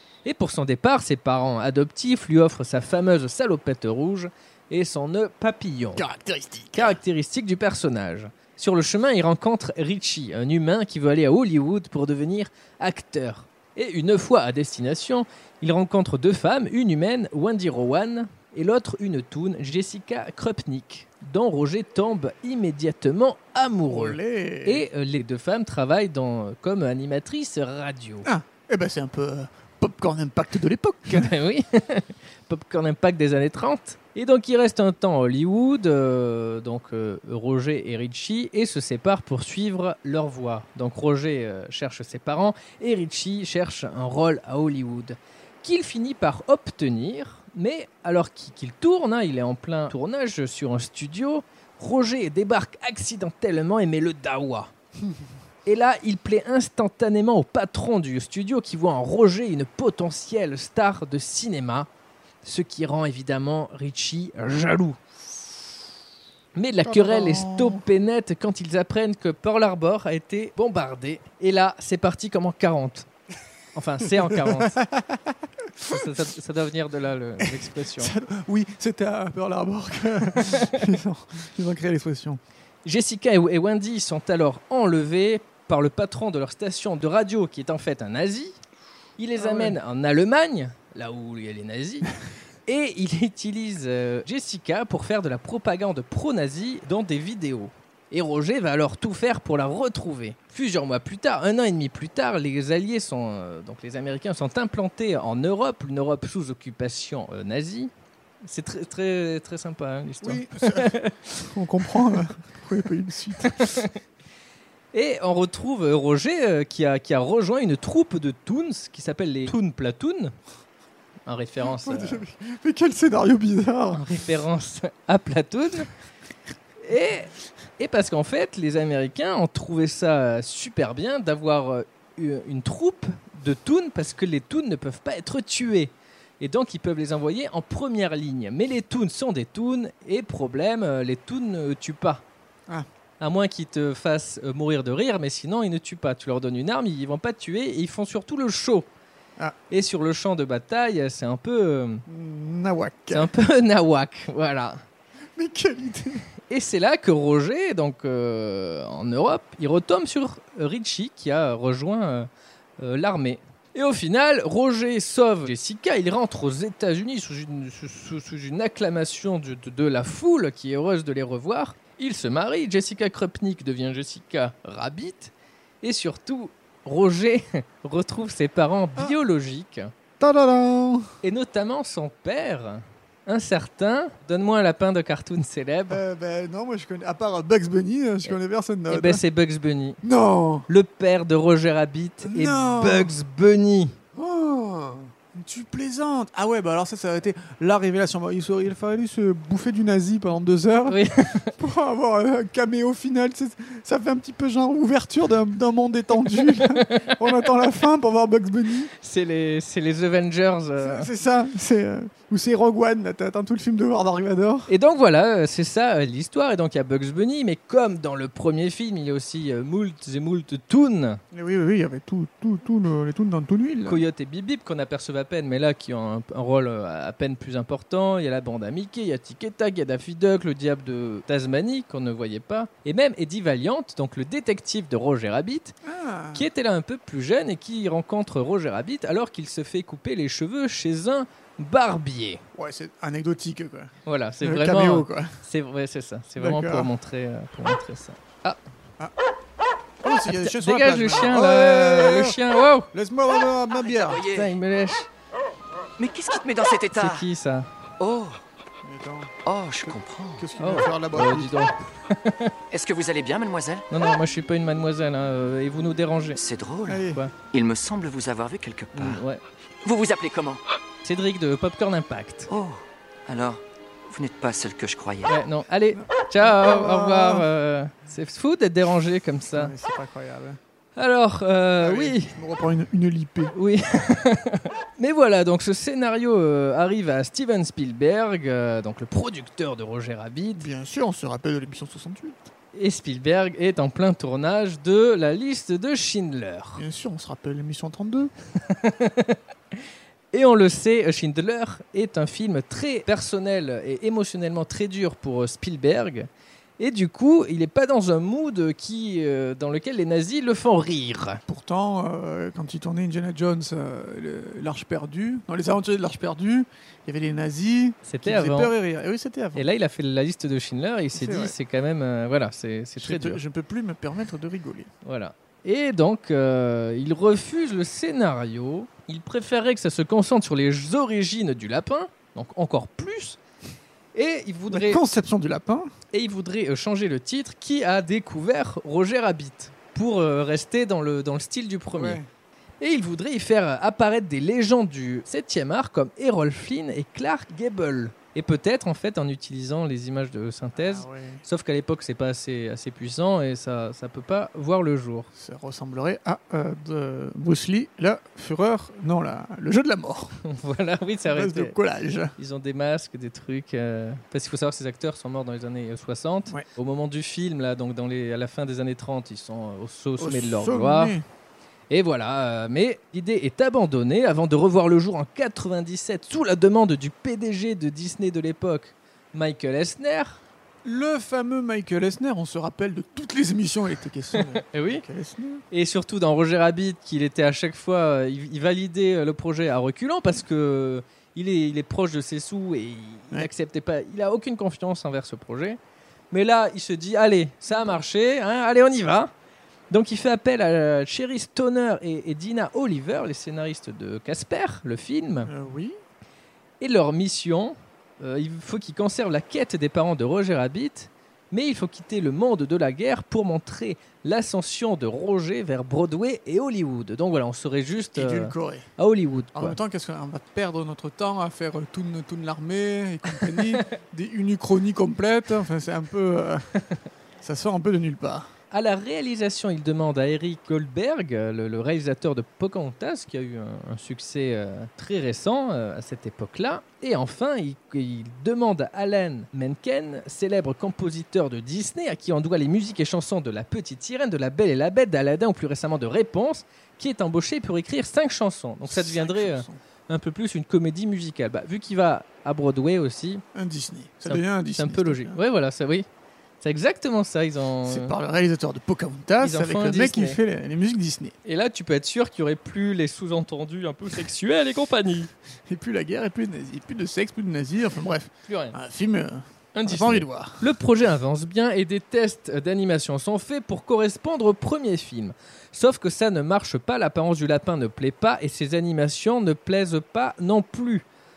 Et pour son départ, ses parents adoptifs lui offrent sa fameuse salopette rouge et son nœud papillon. Caractéristique. caractéristique du personnage. Sur le chemin, il rencontre Richie, un humain qui veut aller à Hollywood pour devenir acteur. Et une fois à destination, il rencontre deux femmes, une humaine, Wendy Rowan, et l'autre une toune, Jessica Krupnik, dont Roger tombe immédiatement amoureux. Olé. Et euh, les deux femmes travaillent dans, euh, comme animatrices radio. Ah, eh ben c'est un peu euh, Popcorn Impact de l'époque. Ben oui, Popcorn Impact des années 30. Et donc il reste un temps à Hollywood, euh, donc euh, Roger et Richie, et se séparent pour suivre leur voie. Donc Roger euh, cherche ses parents et Richie cherche un rôle à Hollywood, qu'il finit par obtenir, mais alors qu'il qu'il tourne, hein, il est en plein tournage sur un studio, Roger débarque accidentellement et met le dawa. Et là, il plaît instantanément au patron du studio qui voit en Roger une potentielle star de cinéma, ce qui rend évidemment Richie jaloux. Mais la querelle est stoppée net quand ils apprennent que Pearl Harbor a été bombardé. Et là, c'est parti comme en 40. Enfin, c'est en 40. ça, ça- ça- ça doit venir de là, le- l'expression. Oui, c'était à Pearl Harbor qu'ils ont, ils ont créé l'expression. Jessica et et Wendy sont alors enlevés par le patron de leur station de radio, qui est en fait un nazi. Il les Ah amène en Allemagne, là où il y a les nazis, et il utilise euh, Jessica pour faire de la propagande pro-nazi dans des vidéos. Et Roger va alors tout faire pour la retrouver. Plusieurs mois plus tard, un an et demi plus tard, les Alliés sont, euh, donc les Américains sont implantés en Europe, une Europe sous occupation euh, nazie. C'est très très très sympa hein, l'histoire. Oui, on comprend. là. Pourquoi il n'y a pas eu de suite Et on retrouve euh, Roger euh, qui a, qui a rejoint une troupe de Toons qui s'appelle les Toon Platoon, en référence, euh, Mais quel scénario bizarre en référence à Platoon. Et, et parce qu'en fait, les Américains ont trouvé ça euh, super bien d'avoir euh, une une troupe de Toons parce que les Toons ne peuvent pas être tués. Et donc, ils peuvent les envoyer en première ligne. Mais les Toons sont des Toons et problème, euh, les Toons ne tuent pas. Ah. À moins qu'ils te fassent euh, mourir de rire, mais sinon ils ne tuent pas. Tu leur donnes une arme, ils vont pas te tuer et ils font surtout le show. Ah. Et sur le champ de bataille, euh, c'est un peu, euh, Nawak. c'est un peu nawak, voilà. Mais quelle idée Et c'est là que Roger, donc euh, en Europe, il retombe sur Richie qui a rejoint euh, euh, l'armée. Et au final, Roger sauve Jessica. Il rentre aux États-Unis sous une, sous- sous- sous une acclamation du- de, de la foule qui est heureuse de les revoir. Ils se marient. Jessica Krupnik devient Jessica Rabbit. Et surtout, Roger retrouve ses parents Ah. biologiques Tadadam et notamment son père, un certain, donne-moi un lapin de cartoon célèbre. euh, Ben non, moi je connais. À part Bugs Bunny, euh, je connais personne Eh d'autre. ben c'est Bugs Bunny. non Le père de Roger Rabbit est Non. Bugs Bunny. Oh, tu plaisantes Ah ouais, bah alors ça, ça a été la révélation. Bah, il, se- il a fallu se bouffer du nazi pendant deux heures Oui. pour avoir un caméo final. Tu sais, Ça fait un petit peu genre ouverture d'un d'un monde étendu. là. On attend la fin pour voir Bugs Bunny. C'est les, c'est les Avengers. euh. C'est ça, c'est euh, ou c'est Rogue One. là, T'attends tout le film de War Darvador. Et donc voilà, euh, c'est ça euh, l'histoire. Et donc il y a Bugs Bunny, mais comme dans le premier film, il y a aussi euh, moult et moult Toon, Oui, oui, oui, il y avait tout, tout, tout le- les tunes dans tout l'huile. Coyote et Bibip qu'on aperçoit à peine, mais là qui ont un, un rôle euh, à peine plus important. Il y a la bande à Mickey, il y a Tic et Tac, il y a Daffy Duck, le diable de Tasmanie qu'on ne voyait pas, et même Eddie Valiant, donc le détective de Roger Rabbit, Ah. qui était là un peu plus jeune et qui rencontre Roger Rabbit alors qu'il se fait couper les cheveux chez un barbier. Ouais, c'est anecdotique quoi. Voilà, c'est Le vraiment. euh, caméo quoi. C'est vrai, c'est ça. C'est vraiment D'accord. pour montrer, euh, pour montrer ça. Ah, Oh, c'est- il y a des chiens sur la Dégage plage, le là. chien, là, Oh, ouais, ouais, le ouais. chien. Wow, Laisse-moi ma- ma Ah, bière. Putain, il me lèche. Mais qu'est-ce qui te met dans cet état C'est qui ça Oh, Mais attends, oh, je comprends. qu'est-ce qu'il Oh. va faire là-bas Oh, dis donc. Est-ce que vous allez bien, mademoiselle Non, non, moi je suis pas une mademoiselle. hein, euh, et vous nous dérangez. C'est Ah. drôle. Allez. Quoi Il me semble vous avoir vu quelque part. Mm, Ouais. Vous vous appelez comment Cédric de Popcorn Impact. Oh, alors, vous n'êtes pas celle que je croyais. Ouais, non. Allez, ciao, au revoir. euh, c'est fou d'être dérangé comme ça. Ouais, c'est pas incroyable. hein. Alors, euh, oui. Je me reprends une, une lipée. Oui. Mais voilà, donc ce scénario euh, arrive à Steven Spielberg, euh, donc le producteur de Roger Rabbit, Bien sûr, on se rappelle de l'émission 68. et Spielberg est en plein tournage de La liste de Schindler. Bien sûr, on se rappelle de l'émission 32. Et on le sait, euh, Schindler est un film très personnel et émotionnellement très dur pour euh, Spielberg. Et du coup, il n'est pas dans un mood qui, euh, dans lequel les nazis le font rire. Pourtant, euh, quand il tournait Indiana Jones, euh, le- l'Arche perdue, dans les aventuriers de l'Arche perdue, il y avait les nazis qui C'était faisaient avant. peur et rire. Et oui, c'était avant. Et là, il a fait la liste de Schindler et il s'est C'est dit, vrai. c'est quand même. euh, voilà, c'est c'est Je très te- dur. je ne peux plus me permettre de rigoler. Voilà. Et donc, euh, il refuse le scénario. Il préférait que ça se concentre sur les origines du lapin, donc encore plus. Et il voudrait, La conception du lapin, et il voudrait euh, changer le titre Qui a découvert Roger Rabbit pour euh, rester dans le, dans le style du premier. ouais. Et il voudrait y faire euh, apparaître des légendes du 7e art comme Errol Flynn et Clark Gable. Et peut-être en fait en utilisant les images de synthèse. Ah ouais. Sauf qu'à l'époque c'est pas assez, assez puissant et ça ça peut pas voir le jour. ça ressemblerait à euh, de Bruce Lee, la fureur, non, la, le jeu de la mort, voilà, oui, ça à base reste. de collage. Ils ont des masques, des trucs. euh, Parce qu'il faut savoir que ces acteurs sont morts dans les années euh, 60. Ouais. Au moment du film, là, donc dans les... à la fin des années 30, ils sont euh, au, so- au Au sommet de leur sommet. gloire. Et voilà, euh, mais l'idée est abandonnée avant de revoir le jour en 97 sous la demande du PDG de Disney de l'époque, Michael Esner. Le fameux Michael Esner, on se rappelle de toutes les émissions, où il était question de Et oui. Michael Esner. Et surtout dans Roger Rabbit, qu'il était à chaque fois, euh, il, il validait euh, le projet à reculant parce que euh, il est, il est proche de ses sous et il Ouais. n'acceptait pas, il a aucune confiance envers ce projet. Mais là, il se dit, allez, ça a marché, hein, allez, on y va. Donc il fait appel à euh, Sherry Stoner et, et Dina Oliver, les scénaristes de Casper, le film. Euh, oui. Et leur mission, euh, il faut qu'ils conservent la quête des parents de Roger Rabbit, mais il faut quitter le monde de la guerre pour montrer l'ascension de Roger vers Broadway et Hollywood. Donc voilà, on serait juste euh, Édulcoré. à Hollywood. En quoi. même temps, qu'est-ce qu'on va perdre notre temps à faire euh, Toon, Toon l'armée et compagnie, des unicronies complètes. Enfin, c'est un peu. euh, ça sort un peu de nulle part. À la réalisation, il demande à Eric Goldberg, euh, le, le réalisateur de Pocahontas, qui a eu un, un succès euh, très récent euh, à cette époque-là. Et enfin, il, il demande à Alan Menken, célèbre compositeur de Disney, à qui on doit les musiques et chansons de La Petite Sirène, de La Belle et la Bête, d'Aladin ou plus récemment de Réponse, qui est embauché pour écrire cinq chansons. Donc ça Cinq deviendrait euh, chansons. un peu plus une comédie musicale. Bah, vu qu'il va à Broadway aussi, Un Disney. Ça c'est un- devient un Disney. c'est un peu s'il te logique. plaît. Ouais, voilà, ça oui. C'est exactement ça. Ils ont. C'est par le réalisateur de Pocahontas Ils en avec font le un mec qui Disney. fait les, les musiques Disney. Et là, tu peux être sûr qu'il n'y aurait plus les sous-entendus un peu sexuels et compagnie. Et plus la guerre, et plus les nazis. Plus de sexe, plus de nazis. Enfin bref, Plus rien. un film. euh, Ah, Un on a pas Disney. envie de voir. Le projet avance bien et des tests d'animation sont faits pour correspondre au premier film. Sauf que ça ne marche pas, l'apparence du lapin ne plaît pas et ses animations ne plaisent pas non plus.